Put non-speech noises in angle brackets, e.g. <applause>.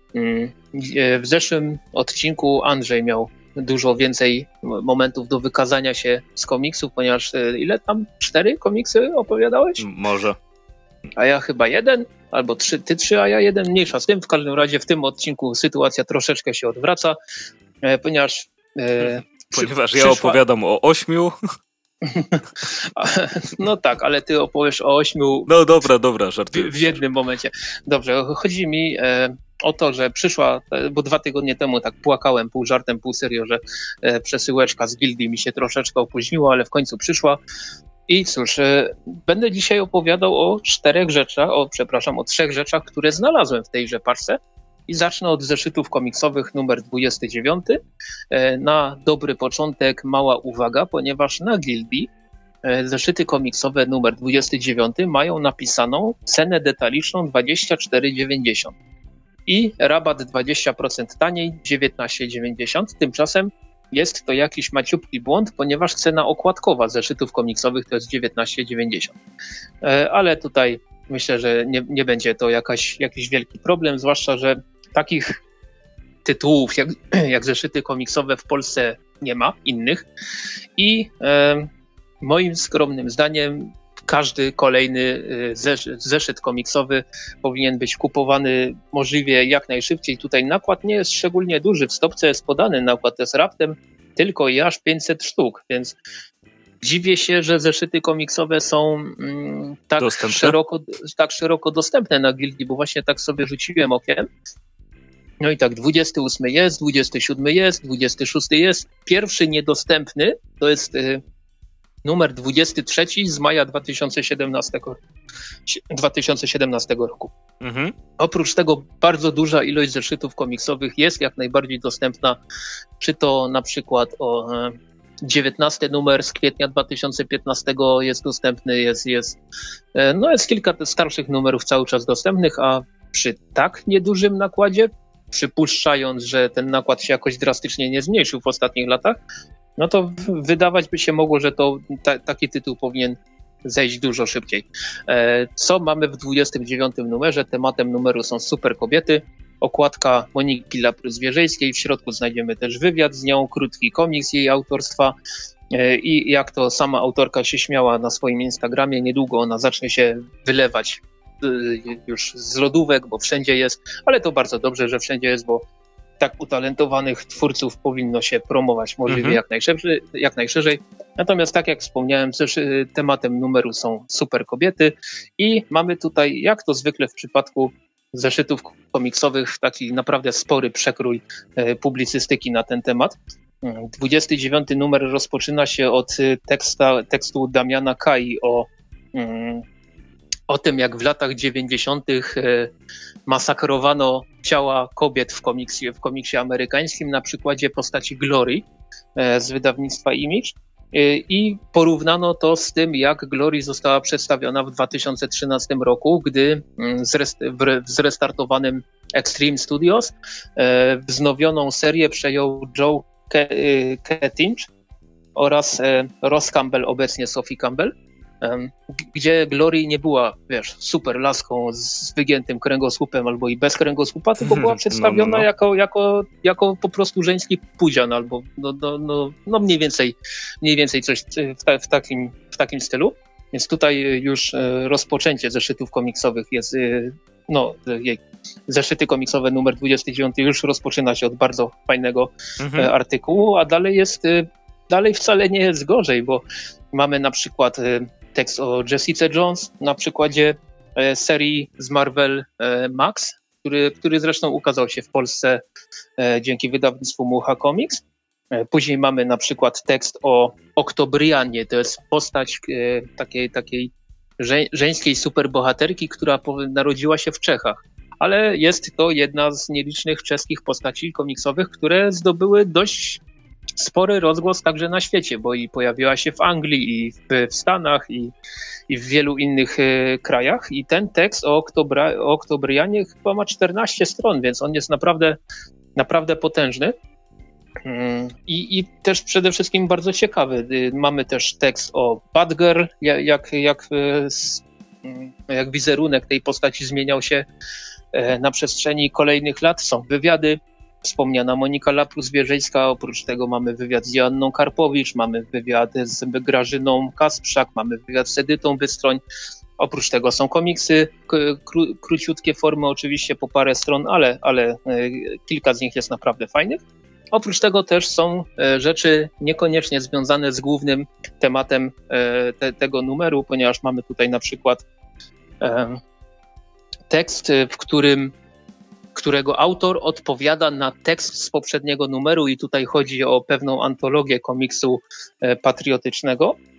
Mm. W zeszłym odcinku Andrzej miał dużo więcej momentów do wykazania się z komiksów, ponieważ e, ile tam? Cztery komiksy opowiadałeś? Może. A ja chyba jeden, albo trzy, ty trzy, a ja jeden, mniejsza z tym. W każdym razie w tym odcinku sytuacja troszeczkę się odwraca, e, ponieważ... E, ponieważ przy, ja przyszła... opowiadam o ośmiu. <laughs> No tak, ale ty opowiesz o ośmiu. No dobra, dobra, żartuję. W, w jednym momencie. Dobrze, chodzi mi o to, że przyszła, bo dwa tygodnie temu tak płakałem pół żartem, pół serio, że e, przesyłeczka z gildii mi się troszeczkę opóźniła, ale w końcu przyszła. I cóż, e, będę dzisiaj opowiadał o czterech rzeczach, o przepraszam, o trzech rzeczach, które znalazłem w tejże paczce. I zacznę od zeszytów komiksowych numer 29. E, na dobry początek mała uwaga, ponieważ na gildii zeszyty komiksowe numer 29 mają napisaną cenę detaliczną 24,90 i rabat 20% taniej 19,90. Tymczasem jest to jakiś maciupki błąd, ponieważ cena okładkowa zeszytów komiksowych to jest 19,90. E, ale tutaj myślę, że nie, nie będzie to jakaś, jakiś wielki problem, zwłaszcza, że takich tytułów jak, <clears throat> jak zeszyty komiksowe w Polsce nie ma innych i e, moim skromnym zdaniem każdy kolejny y, zeszyt komiksowy powinien być kupowany możliwie jak najszybciej. Tutaj nakład nie jest szczególnie duży. W stopce jest podany nakład, to jest raptem tylko i aż 500 sztuk, więc dziwię się, że zeszyty komiksowe są mm, tak, szeroko, tak szeroko dostępne na gildii, bo właśnie tak sobie rzuciłem okiem. No i tak, 28 jest, 27 jest, 26 jest. Pierwszy niedostępny to jest y, numer 23 z maja 2017, 2017 roku. Mhm. Oprócz tego bardzo duża ilość zeszytów komiksowych jest jak najbardziej dostępna, czy to na przykład o 19 e, numer z kwietnia 2015 jest dostępny, jest, jest, e, no jest kilka starszych numerów cały czas dostępnych, a przy tak niedużym nakładzie, przypuszczając, że ten nakład się jakoś drastycznie nie zmniejszył w ostatnich latach, no to wydawać by się mogło, że to ta, taki tytuł powinien zejść dużo szybciej. E, co mamy w 29 numerze? Tematem numeru są super kobiety. Okładka Moniki Laprus-Wierzejskiej. W środku znajdziemy też wywiad z nią, krótki komiks jej autorstwa. E, I jak to sama autorka się śmiała na swoim Instagramie, niedługo ona zacznie się wylewać e, już z lodówek, bo wszędzie jest, ale to bardzo dobrze, że wszędzie jest, bo tak utalentowanych twórców powinno się promować możliwie mhm. jak, najszerzej, jak najszerzej. Natomiast tak jak wspomniałem, też tematem numeru są super kobiety i mamy tutaj, jak to zwykle w przypadku zeszytów komiksowych, taki naprawdę spory przekrój e, publicystyki na ten temat. 29 numer rozpoczyna się od teksta, tekstu Damiana Kai o mm, o tym, jak w latach 90. E, masakrowano ciała kobiet w komiksie, w komiksie amerykańskim na przykładzie postaci Glory e, z wydawnictwa Image. E, I porównano to z tym, jak Glory została przedstawiona w 2013 roku, gdy mm, w zrestartowanym Extreme Studios wznowioną serię przejął Joe Kettinch oraz Ross Campbell, obecnie Sophie Campbell. Gdzie Glory nie była, wiesz, super laską z wygiętym kręgosłupem albo i bez kręgosłupa, tylko była <laughs> przedstawiona no, no, no. Jako, jako, jako po prostu żeński pudzian albo no, no, no, no mniej więcej mniej więcej coś w, ta, w, takim, w takim stylu. Więc tutaj już e, rozpoczęcie zeszytów komiksowych jest, e, no, jej, zeszyty komiksowe numer 29 już rozpoczyna się od bardzo fajnego mhm. E, artykułu, a dalej jest, dalej wcale nie jest gorzej, bo mamy na przykład tekst o Jessica Jones na przykładzie serii z Marvel Max, który, który zresztą ukazał się w Polsce dzięki wydawnictwu Mucha Comics. E, później mamy na przykład tekst o Oktobrianie, to jest postać e, takiej, takiej żeńskiej superbohaterki, która narodziła się w Czechach. Ale jest to jedna z nielicznych czeskich postaci komiksowych, które zdobyły dość spory rozgłos także na świecie, bo i pojawiła się w Anglii, i w, w Stanach, i, i, w wielu innych e, krajach. I ten tekst o, Oktobra, o chyba ma 14 stron, więc on jest naprawdę, naprawdę potężny. Mm, I, I, też przede wszystkim bardzo ciekawy. Y, mamy też tekst o Badger, jak, jak, y, mm, jak wizerunek tej postaci zmieniał się e, na przestrzeni kolejnych lat. Są wywiady. Wspomniana Monika Laprus-Wierzyńska, oprócz tego mamy wywiad z Joanną Karpowicz, mamy wywiad z Grażyną Kasprzak, mamy wywiad z Edytą Wystroń. Oprócz tego są komiksy, kró, króciutkie formy, oczywiście po parę stron, ale, ale e, kilka z nich jest naprawdę fajnych. Oprócz tego też są e, rzeczy niekoniecznie związane z głównym tematem e, te, tego numeru, ponieważ mamy tutaj na przykład tekst, w którym którego autor odpowiada na tekst z poprzedniego numeru i tutaj chodzi o pewną antologię komiksu patriotycznego.